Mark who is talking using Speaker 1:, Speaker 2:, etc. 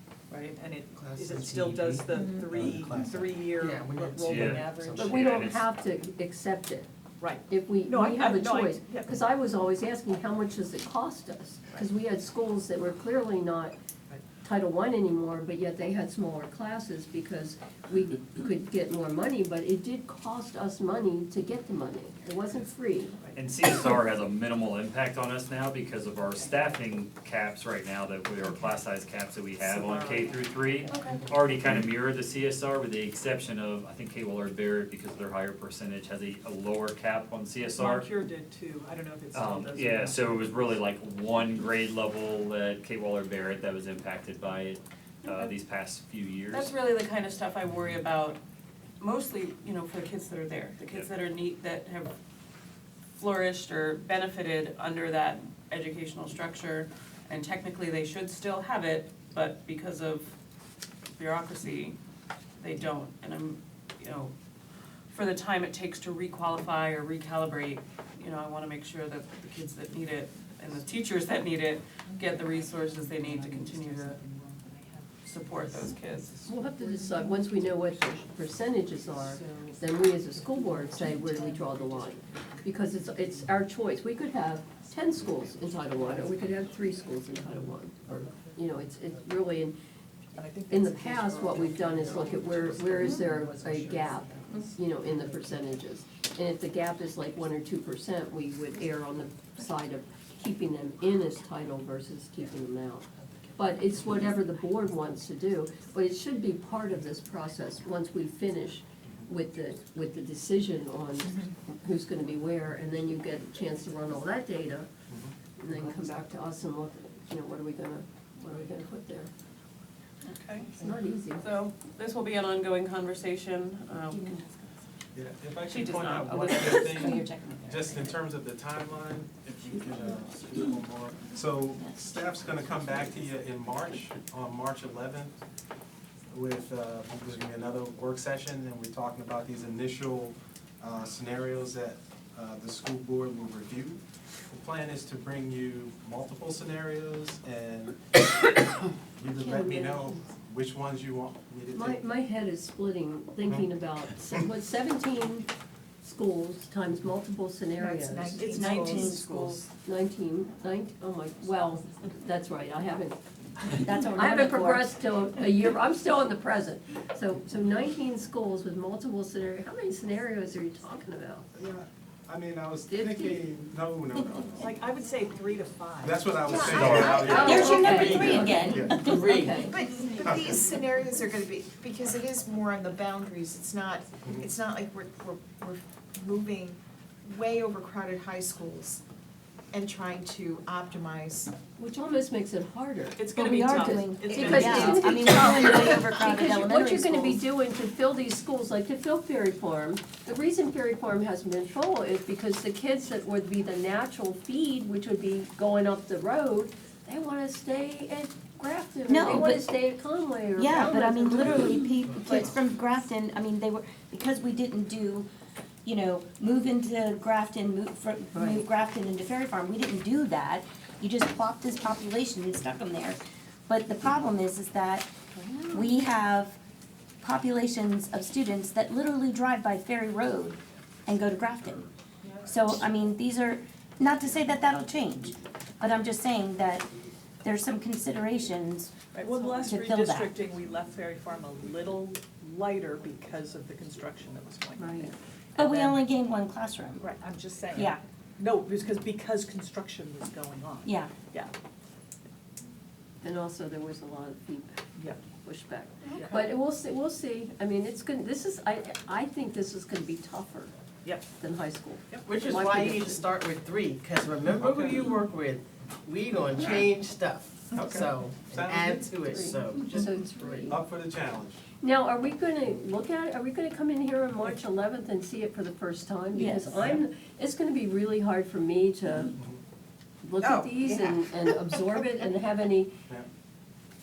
Speaker 1: right? And it,
Speaker 2: Class
Speaker 1: is it still
Speaker 2: CTE?
Speaker 1: does the
Speaker 3: Mhm.
Speaker 1: three,
Speaker 2: Class.
Speaker 1: three-year
Speaker 2: Yeah, we did
Speaker 1: rolling
Speaker 4: Yeah.
Speaker 1: average?
Speaker 3: But
Speaker 4: Some
Speaker 3: we
Speaker 4: shit,
Speaker 3: don't
Speaker 4: it's-
Speaker 3: have to accept it.
Speaker 1: Right.
Speaker 3: If we,
Speaker 1: No, I-
Speaker 3: we have
Speaker 1: I-
Speaker 3: a
Speaker 1: no, I-
Speaker 3: choice.
Speaker 1: yeah.
Speaker 3: Because I was always asking, how much does it cost us? Because we had schools that were clearly not Title I anymore, but yet they had smaller classes because we could get more money, but it did cost us money to get the money. It wasn't free.
Speaker 4: And CSR has a minimal impact on us now because of our staffing caps right now that we, or class size caps that we have on K through three.
Speaker 3: Okay.
Speaker 4: Already kind of mirror the CSR with the exception of, I think K Willard Barrett, because of their higher percentage, has a, a lower cap on CSR.
Speaker 1: Moncur did too, I don't know if it still
Speaker 4: Um,
Speaker 1: does. or
Speaker 4: yeah,
Speaker 1: not.
Speaker 4: so it was really like one grade level at K Willard Barrett that was impacted by it, uh,
Speaker 5: Okay.
Speaker 4: these past few years.
Speaker 5: That's really the kind of stuff I worry about, mostly, you know, for the kids that are there, the kids that are neat, that have flourished or benefited under that educational structure, and technically they should still have it, but because of bureaucracy, they don't, and I'm, you know, for the time it takes to requalify or recalibrate, you know, I wanna make sure that the kids that need it and the teachers that need it get the resources they need to continue to support those kids.
Speaker 3: We'll have to decide, once we know what the percentages are, then we as a school board say, where do we draw the line? Because it's, it's our choice. We could have ten schools in Title I, or we could have three schools in Title I. Or, you know, it's, it's really, in,
Speaker 1: And I think
Speaker 3: in the
Speaker 1: that's case
Speaker 3: past,
Speaker 1: for
Speaker 3: what
Speaker 1: all
Speaker 3: we've done is
Speaker 1: different
Speaker 3: look at where, where is there
Speaker 1: wasn't
Speaker 3: a
Speaker 1: sure.
Speaker 3: gap, you know, in the percentages? And if the gap is like one or two percent, we would err on the side of keeping them in as title versus keeping them out. But it's whatever the board wants to do, but it should be part of this process, once we finish with the, with the decision on who's gonna be where, and then you get a chance to run all that data, and then come back to us and look, you know, what are we gonna, what are we gonna put there?
Speaker 5: Okay,
Speaker 3: It's not easy.
Speaker 5: so this will be an ongoing conversation. Um,
Speaker 2: Yeah, if I
Speaker 5: She
Speaker 2: could
Speaker 5: does
Speaker 2: point
Speaker 5: not-
Speaker 2: out one other
Speaker 5: Elizabeth.
Speaker 2: thing, just in terms of the timeline, if you could, uh, speak on more. So staff's gonna come back to you in March, on March eleventh, with, uh, there's gonna be another work session, and we're talking about these initial, uh, scenarios that, uh, the school board will review. The plan is to bring you multiple scenarios, and you can let me know which ones you want me to take.
Speaker 3: My, my head is splitting, thinking about, se- what, seventeen schools times multiple scenarios.
Speaker 1: It's
Speaker 5: Nineteen
Speaker 1: nineteen
Speaker 5: schools.
Speaker 1: schools.
Speaker 3: Nineteen, nine, oh my, well, that's right, I haven't,
Speaker 6: That's
Speaker 5: Oh,
Speaker 6: what we're
Speaker 3: I haven't
Speaker 6: looking for.
Speaker 3: progressed till a year, I'm still in the present. So, so nineteen schools with multiple scenario, how many scenarios are you talking about?
Speaker 2: Yeah, I mean, I was
Speaker 3: Fifty.
Speaker 2: thinking, no, no, no.
Speaker 1: Like, I would say three to five.
Speaker 2: That's what I was saying.
Speaker 3: I-
Speaker 6: There's your number
Speaker 3: Okay.
Speaker 6: three again.
Speaker 2: Yeah.
Speaker 3: Okay.
Speaker 7: But, but these scenarios are gonna be, because it is more on the boundaries, it's not, it's not like we're, we're, we're moving way overcrowded high schools and trying to optimize.
Speaker 3: Which almost makes it harder.
Speaker 5: It's
Speaker 6: But
Speaker 5: gonna
Speaker 6: we
Speaker 5: be
Speaker 6: are
Speaker 5: tough.
Speaker 6: doing-
Speaker 5: It's gonna be
Speaker 3: Because
Speaker 6: Yeah,
Speaker 5: tough.
Speaker 3: it's-
Speaker 6: I mean, we're doing really overcrowded
Speaker 3: Because you- what
Speaker 6: elementary
Speaker 3: you're gonna be
Speaker 6: schools.
Speaker 3: doing to fill these schools, like to fill Ferry Farm, the reason Ferry Farm hasn't been full is because the kids that would be the natural feed, which would be going up the road, they wanna stay at Grafton, or
Speaker 6: No,
Speaker 3: they wanna
Speaker 6: but-
Speaker 3: stay at Conway or
Speaker 6: Yeah, but
Speaker 3: Falmouth
Speaker 6: I
Speaker 3: or
Speaker 6: mean, literally,
Speaker 3: whatever.
Speaker 6: pe- kids from Grafton, I mean, they were, because we didn't do, you know, move into Grafton, move, fr- move
Speaker 3: Right.
Speaker 6: Grafton into Ferry Farm, we didn't do that. You just plopped this population and stuck them there. But the problem is, is that we have populations of students that literally drive by Ferry Road and go to Grafton. So, I mean, these are, not to say that that'll change, but I'm just saying that there's some considerations
Speaker 1: Right, well, the last
Speaker 6: To fill that.
Speaker 1: redistricting, we left Ferry Farm a little lighter because of the construction that was going on there.
Speaker 3: Right.
Speaker 6: But we
Speaker 1: And then-
Speaker 6: only gained one classroom.
Speaker 1: Right, I'm just saying.
Speaker 6: Yeah,
Speaker 1: No, because, because construction was going on.
Speaker 6: yeah.
Speaker 1: Yeah,
Speaker 3: And also, there was a lot of feedback,
Speaker 1: yeah.
Speaker 3: pushback.
Speaker 1: Okay.
Speaker 3: But we'll see, we'll see, I mean, it's gonna, this is, I, I think this is gonna be tougher
Speaker 1: Yep.
Speaker 3: than high school.
Speaker 8: Which is
Speaker 3: My
Speaker 8: why you need to
Speaker 3: prediction.
Speaker 8: start with three, because remember who you work with, we gonna change stuff,
Speaker 2: Okay.
Speaker 8: so, and
Speaker 2: Sounds
Speaker 8: add to it, so just
Speaker 3: So three.
Speaker 2: Up for the challenge.
Speaker 3: Now, are we gonna look at, it? are we gonna come in here on March eleventh and see it for the first time?
Speaker 6: Yes.
Speaker 3: Because I'm, it's gonna be really hard for me to look
Speaker 7: Oh,
Speaker 3: at these and, and absorb it and have any
Speaker 2: Yeah.